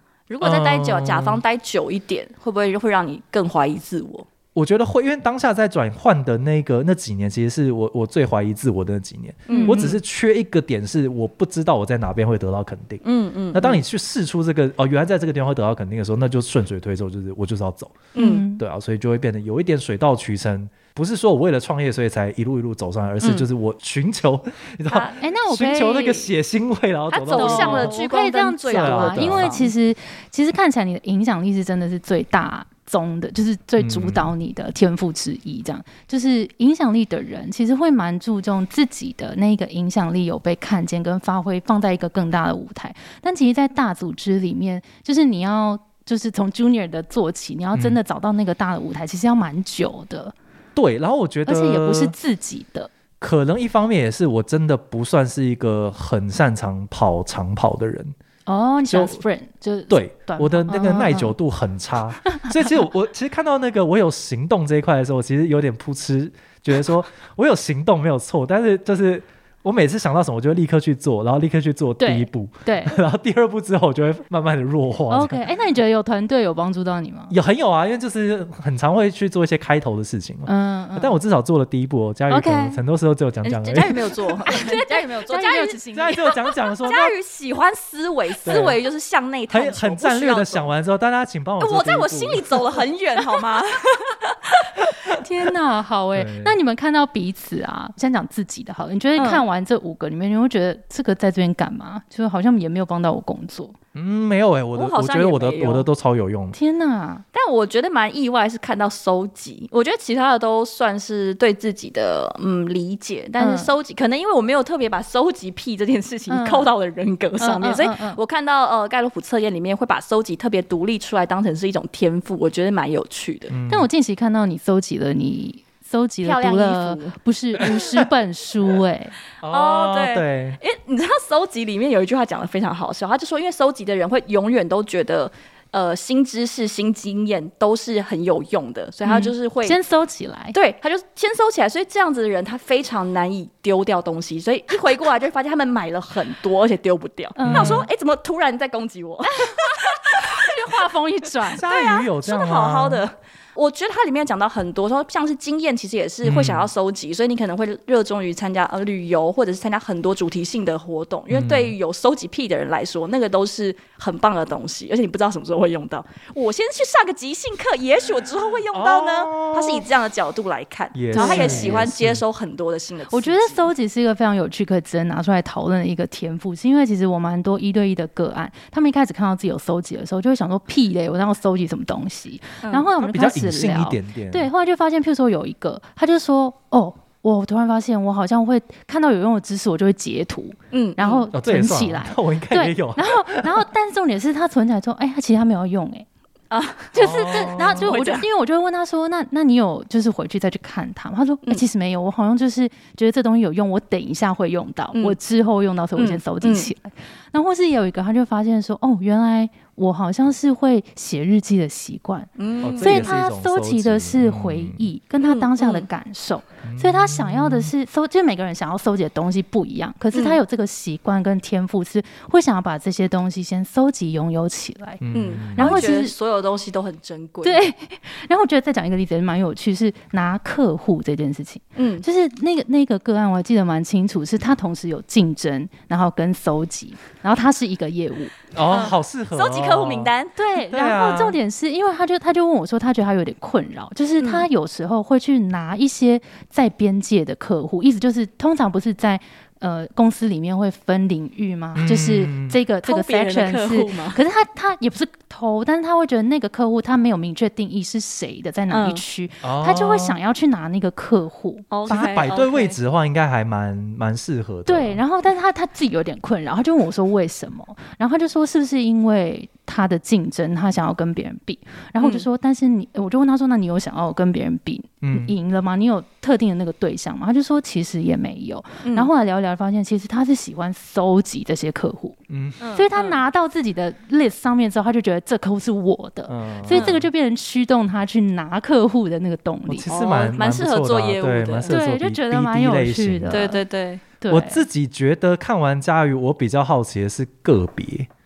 如果再待久，嗯甲方待久一点，会不会会让你更怀疑自我？我觉得会，因为当下在转换的那个那几年，其实是我我最怀疑自我的那几年。嗯我只是缺一个点，是我不知道我在哪边会得到肯定。嗯嗯那当你去试出这个哦，原来在这个地方会得到肯定的时候，那就顺水推舟，就是我就是要走，嗯，对啊，所以就会变得有一点水到渠成。不是说我为了创业所以才一路一路走上来，而是嗯就是我寻求， 你知道，他哎、那我可寻以求那个血腥味，然后他走走到这个向地了方聚我可以这样讲对啊啊，对啊因为其实其实看起来你的影响力是真的是最大宗的，就是最嗯主导你的天赋之一。这样、就是影响力的人，其实会蛮注重自己的那个影响力有被看见跟发挥，放在一个更大的舞台。但其实，在大组织里面，就是你要。就是从 junior 的做起，你要真嗯的找到那个大的舞台，其实要蛮久的，对，然后我觉得，而且也不是自己的。可能一方面也是我真的不算是一个很擅长跑长跑的人，哦，你喜欢就 sprint 就是对短跑我的那个嗯嗯耐嗯久度很差，所以其实我我 其实看到那个我有行动这一块的时候，我其实有点扑哧，觉得说我有行动没有错，但是就是我每次想到什么，我就立刻去做，然后立刻去做第一步，对然后第二步之后，我就会慢慢的弱化。 ，OK，哎、那你觉得有团队有帮助到你吗？有很有啊，因为就是很常会去做一些开头的事情嘛。 嗯，嗯但我至少做了第一步哦，佳宇 OK 可能很多时候只有讲讲而人已家，也没有做， 家也没有做，家家里没有也执行力佳宇只有讲讲说那呃 佳宇喜欢思维，思维就是向内探很索很战略的。想不完之后，大家请帮我需要走哎做我在第一我步心里走了很远，好吗？天哪，好哎、对那你们看到彼此啊，先讲自己的好了。你觉得嗯看完这五个里面，你会觉得这个在这边干嘛？就是好像也没有帮到我工作。嗯，没有哎、我的我好觉像得也我的没有我的都超有用的。天哪，嗯但我觉得蛮意外，是看到收集。我觉得其他的都算是对自己的嗯理解，但是收集、可能因为我没有特别把收集癖这件事情嗯扣到我的人格上面，嗯嗯所以嗯嗯我看到呃盖洛普测验里面会把收集特别独立出来，当成是一种天赋，我觉得蛮有趣的。嗯但我近期看到你搜集了你。搜集漂了亮读了衣服不是五十本书哎、 哦对对，因为你知道搜集里面有一句话讲的非常好笑，他就说，因为搜集的人会永远都觉得，呃，新知识、新经验都是很有用的，所以嗯他就是会。先搜起来。对，他就先收起来，所以这样子的人他非常难以丢掉东西，所以一回过来就会发现他们买了很多，而且丢不掉。嗯那我说，哎、怎么突然在攻击我？话锋一转鲨鱼有这说样啊的吗？好好的。我觉得它里面讲到很多，说像是经验，其实也是会想要收集，所以你可能会热衷于参加呃旅游，或者是参加很多主题性的活动，嗯因为对于有收集癖的人来说，那个都是很棒的东西，而且你不知道什么时候会用到。嗯我先去上个即兴课，也许我之后会用到呢。哦他是以这样的角度来看，也然后他也是喜欢也是接收很多的新的刺激。我觉得搜集是一个非常有趣可以值得拿出来讨论的一个天赋，是因为其实我蛮多一对一的个案，他们一开始看到自己有搜集的时候，就会想说屁嘞，我然后搜集什么东西？嗯然后后来我们比较就开隐始性一聊，点嗯点。哦对，，后来就发现，譬如说有一个，他就说哦。我突然发现，我好像会看到有用的知识，我就会截图，嗯，然后哦，这也存算起啊来。 那我应该也有啊。然后，然后，但是重点是他存起来之后，哎、他其实他没有用、哎。啊 就是哦这，然后就会我就这因样为我就会问他说，那那你有就是回去再去看它吗？他说、哎，嗯其实没有，我好像就是觉得这东西有用，我等一下会用到，嗯我之后用到，所以我先嗯收集起来。那、或是也有一个，他就发现说，哦，原来我好像是会写日记的习惯，哦嗯这所也以是一他种收收集的集是嗯嗯回忆、跟他嗯当下的嗯感受，所以他想要的是收，就是每个人想要收集的东西不一样，可是他嗯有这个习惯跟天赋，是会想要把这些东西先收集拥有起来。嗯，然然后后觉得是所有东西都很珍贵。对，， 然后我觉得再讲一个例子也蛮有趣，是拿客户这件事情，嗯，就是那个那个个案我还记得蛮清楚，是他同时有竞争，然后跟搜集，然后他是一个业务，哦，嗯好适合收集客户名哦。单，对，对然啊后重点是因为他就他就问我说，他觉得他有点困扰，就是他嗯有时候会去拿一些在边界的客户，意思就是通常不是在。呃，公司里面会分领域吗？嗯就是这个这个 偷别人的 section 客是户吗？可是他他也不是偷，但是他会觉得那个客户他没有明确定义是谁的，在哪一嗯区，哦他就会想要去拿那个客户。其实哦 OK，摆对 OK 位置的话，应该还蛮蛮适合的。对，然后但是他他自己有点困扰，他就问我说为什么？然后他就说是不是因为他的竞争，他想要跟别人比。然后我就说，但是你，我就问他说，那你有想要跟别人比嗯你赢了吗？你有特定的那个对象吗？他就说其实也没有。嗯嗯然后后来聊一聊，发现其实他是喜欢搜集这些客户，嗯所以他拿到自己的 list 上面之后，他就觉得这客户是我的，嗯，呃所以这个就变成驱动他去拿客户的那个动我力。其实哦蛮蛮蛮不适合错做啊业务对的蛮适合对做就 B- 觉得 BD 蛮有类趣型的对对对，对，我自己觉得看完佳瑜，我比较好奇的是个别，